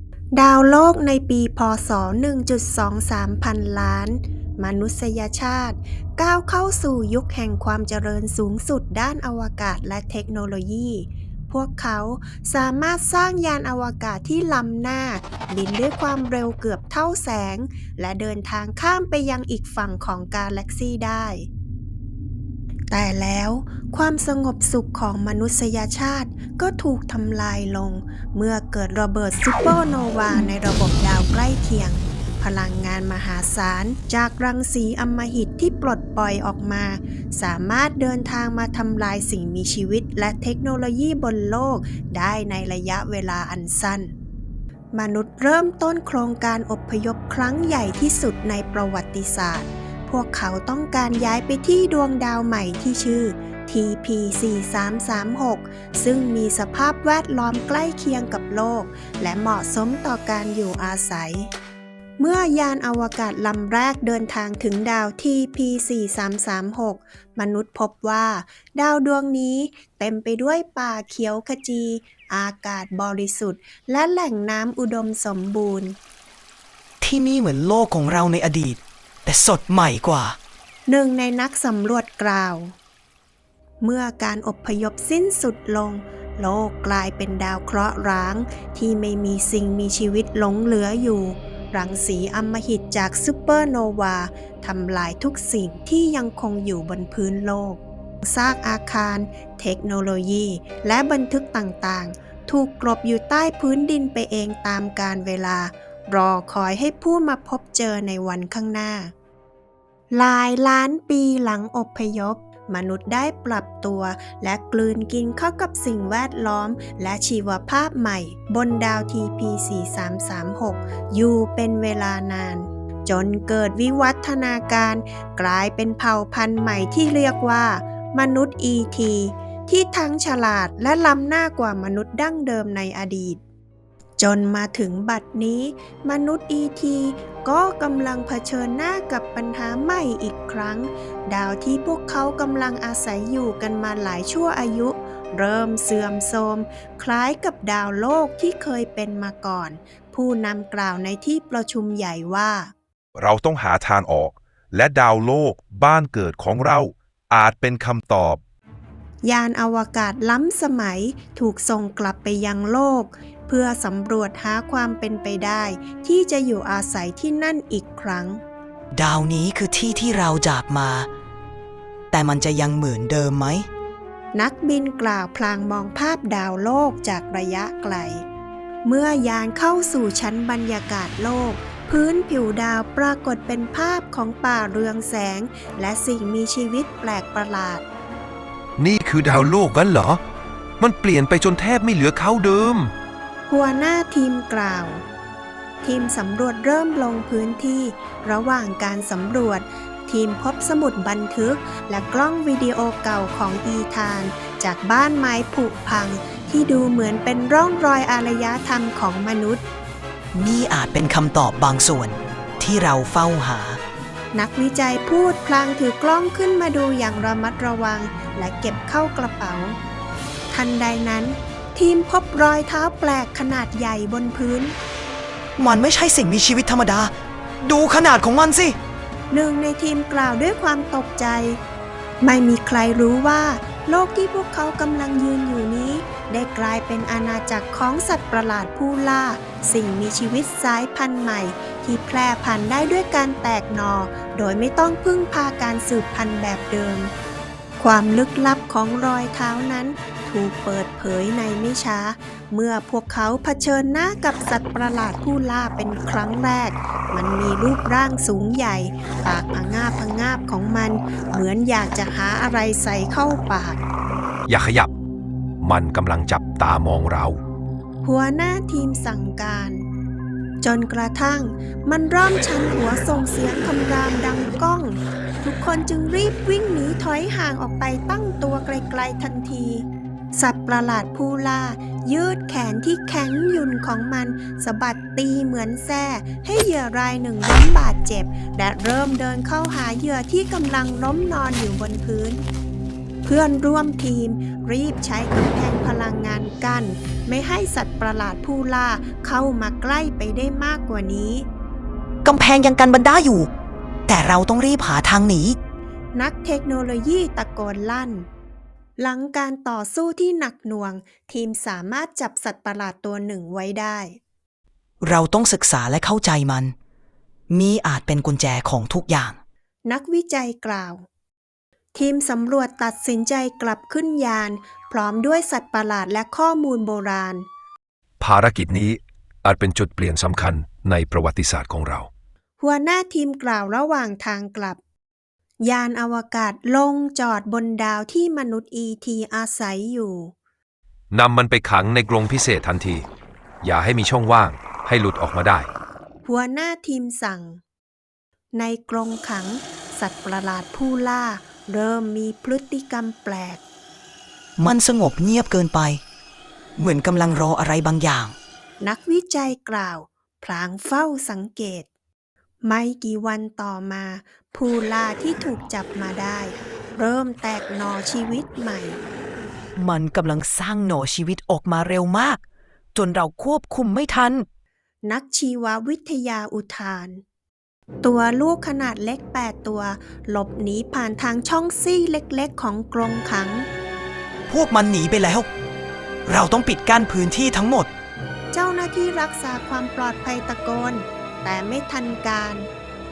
ดาวโลกในปีพศ 1.23 พันล้าน มนุษยชาติก้าวเข้าสู่ยุคแห่งความเจริญสูงสุดด้านอวกาศและเทคโนโลยี พวกเขาสามารถสร้างยานอวกาศที่ล้ำหน้า บินด้วยความเร็วเกือบเท่าแสง และเดินทางข้ามไปยังอีกฝั่งของกาแล็กซีได้ แต่แล้วความสงบสุขของมนุษยชาติก็ถูกทำลายลง เมื่อเกิดระเบิดซูเปอร์โนวาในระบบดาวใกล้เคียง พลังงานมหาศาล จากรังสีอมหิตที่ปลดปล่อยออกมา สามารถเดินทางมาทำลายสิ่งมีชีวิตและเทคโนโลยีบนโลกได้ในระยะเวลาอันสั้น มนุษย์เริ่มต้นโครงการอพยพครั้งใหญ่ที่สุดในประวัติศาสตร์ พวกเขาต้องการย้ายไปที่ดวงดาวใหม่ที่ชื่อ TP4336 ซึ่งมีสภาพแวดล้อมใกล้เคียงกับโลก และเหมาะสมต่อการอยู่อาศัย เมื่อยานอวกาศลำแรกเดินทางถึงดาว TP4336 มนุษย์พบว่า ดาวดวงนี้เต็มไปด้วยป่าเขียวขจี อากาศบริสุทธิ์ และแหล่งน้ำอุดมสมบูรณ์ ที่นี่เหมือนโลกของเราในอดีต แต่สดใหม่กว่า หนึ่งในนักสำรวจกล่าว เมื่อการอพยพสิ้นสุดลงโลกกลายเป็นดาวเคราะห์ร้าง ที่ไม่มีสิ่งมีชีวิตหลงเหลืออยู่ รังสีอำมหิตจากซูเปอร์โนวาทำลายทุกสิ่งที่ยังคงอยู่บนพื้นโลก ซากอาคาร เทคโนโลยี และบันทึกต่างๆ ถูกกลบอยู่ใต้พื้นดินไปเองตามกาลเวลา รอคอยให้ผู้มาพบเจอในวันข้างหน้า หลายล้านปีหลังอพยพ มนุษย์ได้ปรับตัว และกลืนกินเข้ากับสิ่งแวดล้อม และชีวภาพใหม่ บนดาว TP4336 อยู่เป็นเวลานาน จนเกิดวิวัฒนาการ กลายเป็นเผ่าพันธุ์ใหม่ที่เรียกว่า มนุษย์ ET ที่ทั้งฉลาดและล้ำหน้ากว่ามนุษย์ดั้งเดิมในอดีต จนมาถึงบัดนี้ มนุษย์ ET ก็กำลังเผชิญหน้ากับปัญหาใหม่อีกครั้ง ดาวที่พวกเขากำลังอาศัยอยู่กันมาหลายชั่วอายุ เริ่มเสื่อมโทรมคล้ายกับดาวโลกที่เคยเป็นมาก่อน ผู้นำกล่าวในที่ประชุมใหญ่ว่า เราต้องหาทางออก และดาวโลกบ้านเกิดของเราอาจเป็นคำตอบยานอวกาศล้ำสมัยถูกส่งกลับไปยังโลก เพื่อสำรวจหาความเป็นไปได้ ที่จะอยู่อาศัยที่นั่นอีกครั้ง ดาวนี้คือที่ที่เราจากมา แต่มันจะยังเหมือนเดิมไหม นักบินกล่าวพลางมองภาพดาวโลกจากระยะไกล เมื่อยานเข้าสู่ชั้นบรรยากาศโลก พื้นผิวดาวปรากฏเป็นภาพของป่าเรืองแสง และสิ่งมีชีวิตแปลกประหลาด นี่คือดาวโลกกันเหรอ มันเปลี่ยนไปจนแทบไม่เหลือเขาเดิม หัวหน้าทีมกล่าว ทีมสำรวจเริ่มลงพื้นที่ ระหว่างการสำรวจ ทีมพบสมุดบันทึก และกล้องวิดีโอเก่าของอีธาน จากบ้านไม้ผุพัง ที่ดูเหมือนเป็นร่องรอยอารยธรรมของมนุษย์ นี่อาจเป็นคำตอบบางส่วนที่เราเฝ้าหา นักวิจัยพูดพลางถือกล้องขึ้นมาดูอย่างระมัดระวัง และเก็บเข้ากระเป๋า ทันใดนั้น ทีมพบรอยเท้าแปลกขนาดใหญ่บนพื้น มันไม่ใช่สิ่งมีชีวิตธรรมดา ดูขนาดของมันสิ หนึ่งในทีมกล่าวด้วยความตกใจ ไม่มีใครรู้ว่า โลกที่พวกเขากำลังยืนอยู่นี้ ได้กลายเป็นอาณาจักรของสัตว์ประหลาดผู้ล่า สิ่งมีชีวิตสายพันธุ์ใหม่ ที่แพร่พันธุ์ได้ด้วยการแตกหนอโดยไม่ต้องพึ่งพาการสืบพันธุ์แบบเดิม ความลึกลับของรอยเท้านั้น ถูกเปิดเผยในไม่ช้า เมื่อพวกเขาเผชิญหน้ากับสัตว์ประหลาดผู้ล่าเป็นครั้งแรก มันมีรูปร่างสูงใหญ่ ปากพะงาบพะงาบของมัน เหมือนอยากจะหาอะไรใส่เข้าปาก อย่าขยับ มันกำลังจับตามองเรา หัวหน้าทีมสั่งการจนกระทั่ง มันเริ่มชันหัวส่งเสียงคำรามดังก้อง ทุกคนจึงรีบวิ่งหนีถอยห่างออกไปตั้งตัวไกลๆทันที สัตว์ประหลาดผู้ล่า ยืดแขนที่แข็งหยุ่นของมันสะบัดตีเหมือนแส้ให้เหยื่อรายหนึ่งล้มบาดเจ็บ และเริ่มเดินเข้าหาเหยื่อที่กำลังล้มนอนอยู่บนพื้น เพื่อนร่วมทีม รีบใช้กำแพงพลังงานกั้นไม่ให้สัตว์ประหลาดผู้ล่าเข้ามาใกล้ไปได้มากกว่านี้กำแพงยังกันบันไดาอยู่ แต่เราต้องรีบหาทางหนีนักเทคโนโลยีตะโกนลั่น หลังการต่อสู้ที่หนักหน่วง ทีมสามารถจับสัตว์ประหลาดตัวหนึ่งไว้ได้ เราต้องศึกษาและเข้าใจมัน มีอาจเป็นกุญแจของทุกอย่าง นักวิจัยกล่าว ทีมสำรวจตัดสินใจกลับขึ้นยาน พร้อมด้วยสัตว์ประหลาดและข้อมูลโบราณ ภารกิจนี้อาจเป็นจุดเปลี่ยนสำคัญในประวัติศาสตร์ของเรา หัวหน้าทีมกล่าวระหว่างทางกลับ ยานอวกาศลงจอดบนดาวที่มนุษย์อีทีอาศัยอยู่ นำมันไปขังในกรงพิเศษทันที อย่าให้มีช่องว่างให้หลุดออกมาได้ หัวหน้าทีมสั่ง ในกรงขัง สัตว์ประหลาดผู้ล่า เริ่มมีพฤติกรรมแปลก มันสงบเงียบเกินไป เหมือนกำลังรออะไรบางอย่าง นักวิจัยกล่าว พลางเฝ้าสังเกต ไม่กี่วันต่อมาผู้ล่าที่ถูกจับมาได้ เริ่มแตกหนอชีวิตใหม่ มันกำลังสร้างหน่อชีวิตออกมาเร็วมาก จนเราควบคุมไม่ทัน นักชีววิทยาอุทาน ตัวลูกขนาดเล็ก 8 ตัว หลบหนีผ่านทางช่องซี่เล็กๆ ของกรงขัง พวกมันหนีไปแล้ว เราต้องปิดกั้นพื้นที่ทั้งหมด เจ้าหน้าที่รักษาความปลอดภัยตะโกน แต่ไม่ทันการ